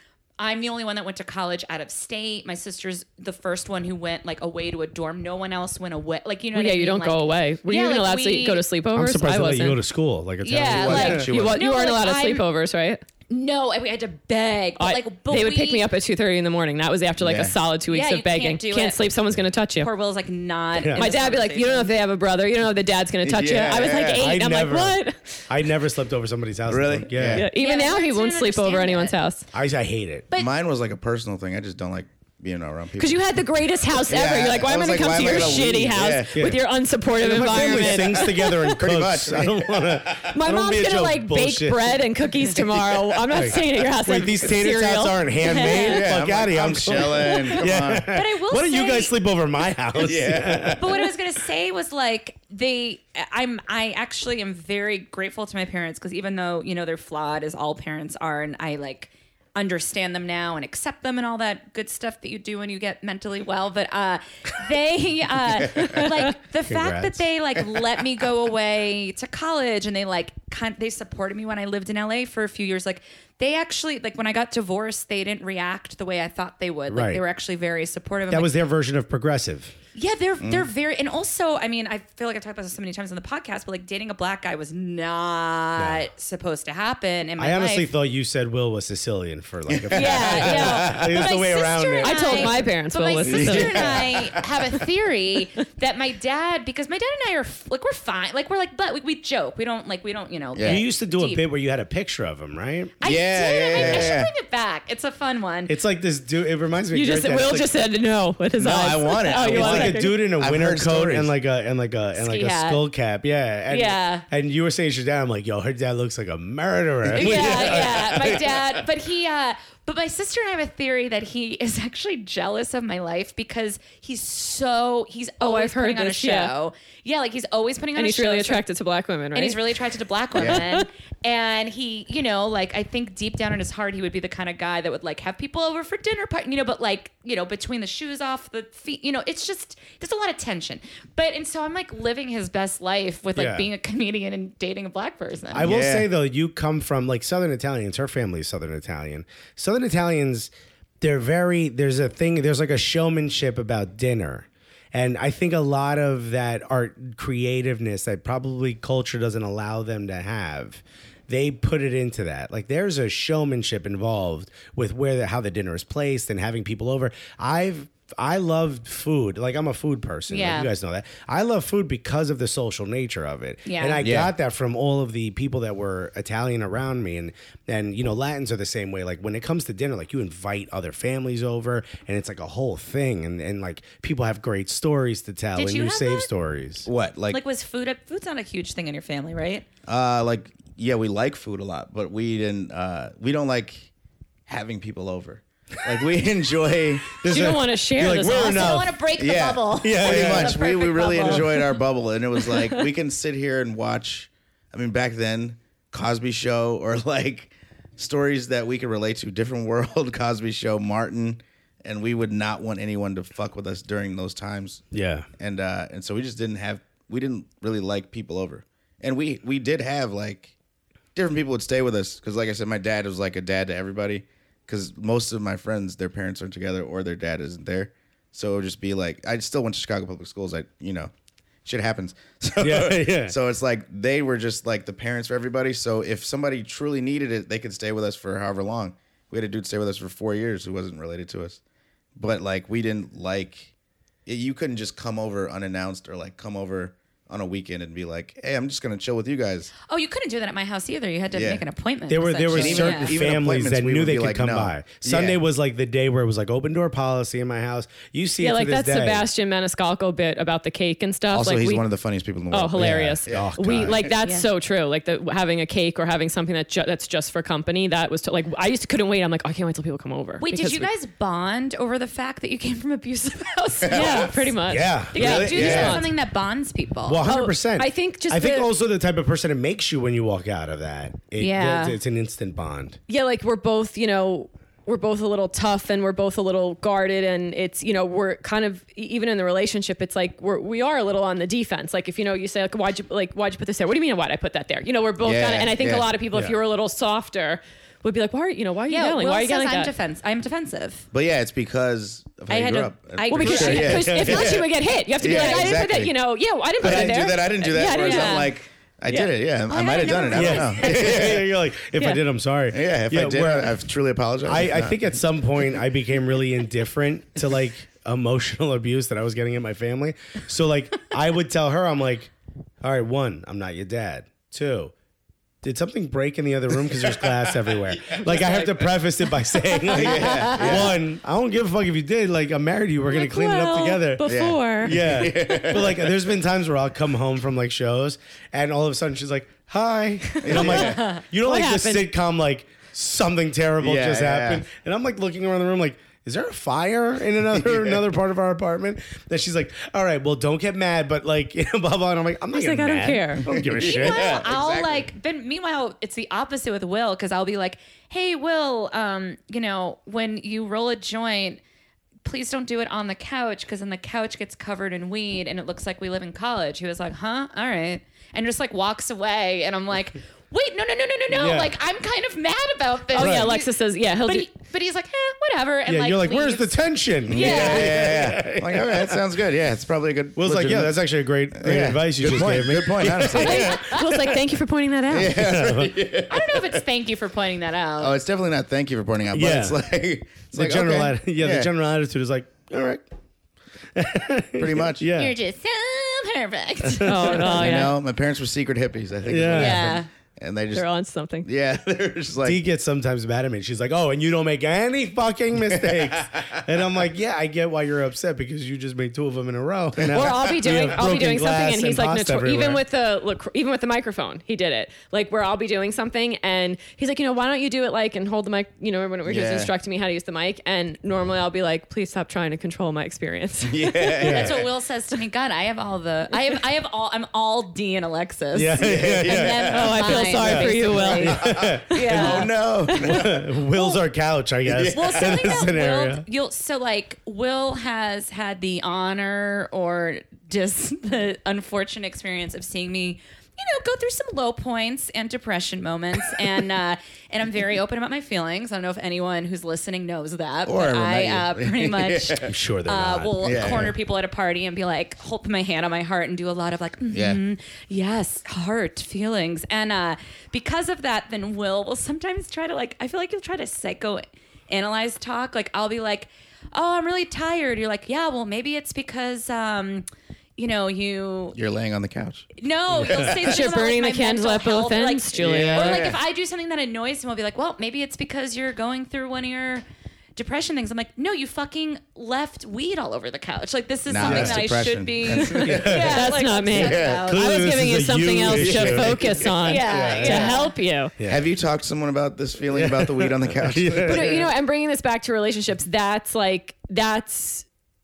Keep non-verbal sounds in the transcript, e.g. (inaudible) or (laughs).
I'm the only one that went to college out of state. My sister's the first one who went like away to a dorm. No one else went away. Like, you know, what yeah, I you mean? don't Like- go away. Were Yeah, you even like, allowed we- to go to sleepovers? I'm surprised I they let you wasn't. go to school. Like, it's Yeah, wasn't. like She you, wa- wasn't. you No, weren't like, allowed to I- sleepovers, right? No, I, we had to beg. But I- like, but they would we- pick me up at two thirty in the morning. That was after like Yeah. a solid two weeks Yeah, you of can't begging. do Can't, it. sleep. Someone's going to touch you. Poor Will's like not. in Yeah. My My this dad be like, (laughs) you don't know if they have a brother. You don't know if the dad's going to touch Yeah. you. I was like Yeah, eight. and I'm never, like, what? (laughs) I never slept over somebody's house. Really? Like, yeah. Yeah. Yeah, even Yeah, now he parents won't don't sleep over understand anyone's it. house. I, I hate it. But- Mine was like a personal thing. I just don't like being around people. Because you had the greatest house ever. I- You're like, why I am I was going like, to come why am to I your gonna shitty leave? house Yeah, yeah. with your unsupportive my family environment? sings together and (laughs) Pretty cooks. much. I don't want to. My don't mom's be a gonna joke like bullshit. bake bread (laughs) and cookies tomorrow. I'm not staying at your house. Wait, I'm these tater tots cereal. aren't handmade. yeah, Fuck I'm, out of like, here. I'm chilling. Come Yeah. But I will Why do you say- guys sleep over my on. (laughs) house? Yeah. (laughs) but what I was gonna say was like they. I'm. I actually am very grateful to my parents because even though you know they're flawed as all parents are, and I like understand them now and accept them and all that good stuff that you do when you get mentally well. But uh, they (laughs) uh, like the fact that Congrats. they like let me go away to college and they like kind they supported me when I lived in LA for a few years. Like they actually like when I got divorced, they didn't react the way I thought they would. Like Right. they were actually very supportive. I'm That like, was their version of progressive. yeah, they're Mm. they're very and also I mean I feel like I've talked about this so many times on the podcast, but like dating a black guy was not No. supposed to happen in my I honestly life. thought you said Will was Sicilian for (laughs) like a yeah, yeah. (laughs) It was But the my way around sister it. and I told my parents But Will my was sister (laughs) and Sicilian. I have a theory that my dad, because my dad and I are like we're fine, like we're like but we, we joke, we don't like we don't you know. Yeah. get You used to do a deep. bit where you had a picture of him, right? I Yeah, did. I, yeah, mean, I yeah, should yeah. bring it back. It's a fun one. It's like this dude. It reminds me. You of just Jared Will Dad. It's just said no with his No, eyes. I want it. Oh, I you want want like, it. it's like a dude in a I've winter heard coat stories. and like a and like a and like Ski a hat. skull cap. Yeah. And, Yeah. And you were saying to your dad, I'm like, yo, her dad looks like a murderer. (laughs) yeah, yeah. Uh, My dad, but he, uh, but my sister and I have a theory that he is actually jealous of my life because he's so he's always Oh, I've heard putting on a this, yeah. show. Yeah. like he's always putting on And a he's show. really so- attracted to black women, right? and he's really attracted to black women. and he, you know, like I think deep down in his heart, he would be the kind of guy that would like have people over for dinner party, you know, but like, you know, between the shoes off the feet, you know, it's just there's a lot of tension. But and so I'm like living his best life with like Yeah. being a comedian and dating a black person. I will Yeah. say though, you come from like Southern Italians. Her family is Southern Italian. Southern Italians, they're very. There's a thing. There's like a showmanship about dinner, and I think a lot of that art creativeness that probably culture doesn't allow them to have. They put it into that. Like there's a showmanship involved with where the, how the dinner is placed and having people over. I've I love food. Like I'm a food person. Like, Yeah. you guys know that. I love food because of the social nature of it. Yeah. And I Yeah. got that from all of the people that were Italian around me, and and you know Latins are the same way. Like when it comes to dinner, like you invite other families over, and it's like a whole thing, and and like people have great stories to tell, Did and you you have save that? stories. What? Like, Like was food a, food's not a huge thing in your family, right? uh, like, yeah, we like food a lot, but we didn't. Uh, we don't like having people over. Like, we (laughs) enjoy. There's You don't a- wanna share you're like, this we're awesome- I enough. want to break the yeah, bubble. Yeah, pretty yeah, yeah. much. We, we Perfect really bubble. enjoyed our bubble, and it was like we can sit here and watch. I mean, back then, Cosby Show or like stories that we could relate to, different world, (laughs) Cosby Show, Martin, and we would not want anyone to fuck with us during those times. Yeah. and uh, and so we just didn't have we didn't really like people over, and we we did have like different people would stay with us because like I said, my dad was like a dad to everybody because most of my friends their parents aren't together or their dad isn't there, so it would just be like I still went to Chicago public schools. I you know shit happens. (laughs) So, Yeah, yeah. So it's like they were just like the parents for everybody. So if somebody truly needed it, they could stay with us for however long. We had a dude stay with us for four years who wasn't related to us, but like we didn't like it, you couldn't just come over unannounced or like come over on a weekend and be like, "Hey, I'm just gonna chill with you guys." Oh, you couldn't do that at my house either. You had to Yeah. make an appointment. There were there were Even- essentially. certain even families appointments, that we knew would they be could like, come no. by. Yeah. Sunday was like the day where it was like open door policy in my house. You see, yeah, it to like this that day. Sebastian Maniscalco bit about the cake and stuff. Also, like he's we, one of the funniest people in the world. Oh, hilarious! Yeah. Oh, we God. like that's Yeah. so true. Like the, having a cake or having something that ju- that's just for company. That was to, like I used to couldn't wait. I'm like "Oh, I can't wait till people come over. Wait, did because you we- guys bond over the fact that you came from abusive (laughs) houses? Yeah, pretty much. Yeah. Because yeah. you do this Yeah. is something that bonds people. Well, hundred percent. Oh, I think just I think the- also the type of person it makes you when you walk out of that. It, Yeah. it's, it's an instant bond. yeah, like we're both, you know, we're both a little tough and we're both a little guarded and it's you know we're kind of e- even in the relationship it's like we're we are a little on the defense like if you know you say like why'd you like why'd you put this there what do you mean why'd I put that there you know we're both Yeah, kinda, and I think yeah. a lot of people if Yeah. you were a little softer would be like why are you you know why are you Yeah, yelling Will why are you says yelling like I'm that? defense. I'm defensive. But yeah, it's because of how I you had grew a- up. I- Well, because Sure, she, yeah. because if not, she would get hit. You have to be Yeah, like, I didn't put exactly. that. You know, yeah, I didn't I put that didn't there. do that. I didn't do that. Yeah, I whereas didn't- I'm like, I did it. Yeah, I I might have never done it. I did don't know. (laughs) You're like, if I Yeah. did, I'm sorry. Yeah, if I did, where- I've truly apologized. I, If I not- think at some point I became really indifferent to like (laughs) emotional abuse that I was getting in my family. So like I would tell her, I'm like, all right, one, I'm not your dad. Two, did something break in the other room because there's (laughs) glass everywhere? like I have to preface it by saying, like, one, I don't give a fuck if you did. Like I'm married to you, we're gonna clean it up together. Before. Yeah. (laughs) but like there's been times where I'll come home from like shows and all of a sudden she's like, Hi. And I'm like, you know What like the happened? sitcom like something terrible Yeah, just yeah. happened. And I'm like looking around the room like is there a fire in (laughs) another another part of our apartment? That she's like, all right, well, don't get mad, but like, (laughs) you know, blah blah. And I'm like, I'm not He's like, getting I don't mad. care. I (laughs) don't give a shit. Meanwhile, (laughs) I'll exactly. like. But meanwhile, it's the opposite with Will because I'll be like, "Hey, Will, um, you know, when you roll a joint, please don't do it on the couch because then the couch gets covered in weed and it looks like we live in college." He was like, "Huh? All right," and just like walks away, and I'm (laughs) like. Wait, no, no, no, no, no, no! Yeah. Like I'm kind of mad about this. Oh yeah, Right. Alexa says, yeah, he'll But do. (laughs) he, but he's like, eh, whatever. And Yeah, like, you're like, where's the leaves. tension? Yeah. Yeah, yeah, (laughs) yeah. yeah. like, all right, that sounds good. Yeah, it's probably a good. Will's like, legitimate- yeah, that's actually a great, great Yeah. advice you good just point. gave me. Good point. (laughs) Honestly, Will's like, thank you for pointing that out. I don't know if (laughs) it's thank you for pointing that out. oh, it's definitely not. Thank you for pointing out. But Yeah. it's like, it's The like general, okay, atti- yeah, the general attitude is like, all right, pretty much. Oh, yeah. You're just so perfect. (laughs) (laughs) Oh, no, You yeah. know, my parents were secret hippies. I think. is what Yeah. happened. And they just, They're on something. yeah, (laughs) they're just like, Dee gets sometimes mad at me. She's like, "Oh, and you don't make any (laughs) fucking mistakes," and I'm like, "Yeah, I get why you're upset because you just made two of them in a row." (laughs) And (laughs) Or I- I'll be we doing, have I'll be broken doing something, glass and he's like, pasta notor- even everywhere. with the lac- even with the microphone, he did it. Like where I'll be doing something, and he's like, you know, why don't you do it like and hold the mic? You know, when he was Yeah. instructing me how to use the mic, and normally I'll be like, please stop trying to control my experience. (laughs) That's what Will says to me. God, I have all the I have I have all I'm all D and Alexis. yeah, yeah, yeah. Then (laughs) Oh, I feel mine, sorry for you, (laughs) Will. basically. oh Yeah. no, (laughs) Will's our couch, I (laughs) guess. Well, something that scenario. Will, you'll so like Will has had the honor or just (laughs) the unfortunate experience of seeing me, you know, go through some low points and (laughs) depression moments, and uh, and I'm very open about my feelings. I don't know if anyone who's listening knows that, Or but ever I uh, met you. (laughs) pretty much. I'm sure they're Uh, not. will Yeah. corner people at a party and be like, hold my hand on my heart and do a lot of like, mhm, yeah. Yes, heart, feelings. And uh, because of that, then Will will sometimes try to like, I feel like you'll try to psychoanalyze talk. Like, I'll be like, oh, I'm really tired. You're like, yeah, well, maybe it's because, um, you know, you. You're laying on the couch. (laughs) No, you'll say something You're about, like, burning my the candle mental at both health, or, like- ends, Julia. Or like if I do something that annoys him, I'll be like, well, maybe it's because you're going through one of your depression things. I'm like, no, you fucking left weed all over the couch. Like, this is Nah, something that's that I depression. should be. That's- (laughs) Yeah, That's not me. obsessed Yeah, about. clearly I was this giving is you a something you else issue. to focus on Yeah, to yeah. help you. Have you talked to someone about this feeling about the weed on the (laughs) couch? But uh, you know, and bringing this back to relationships, that's like that's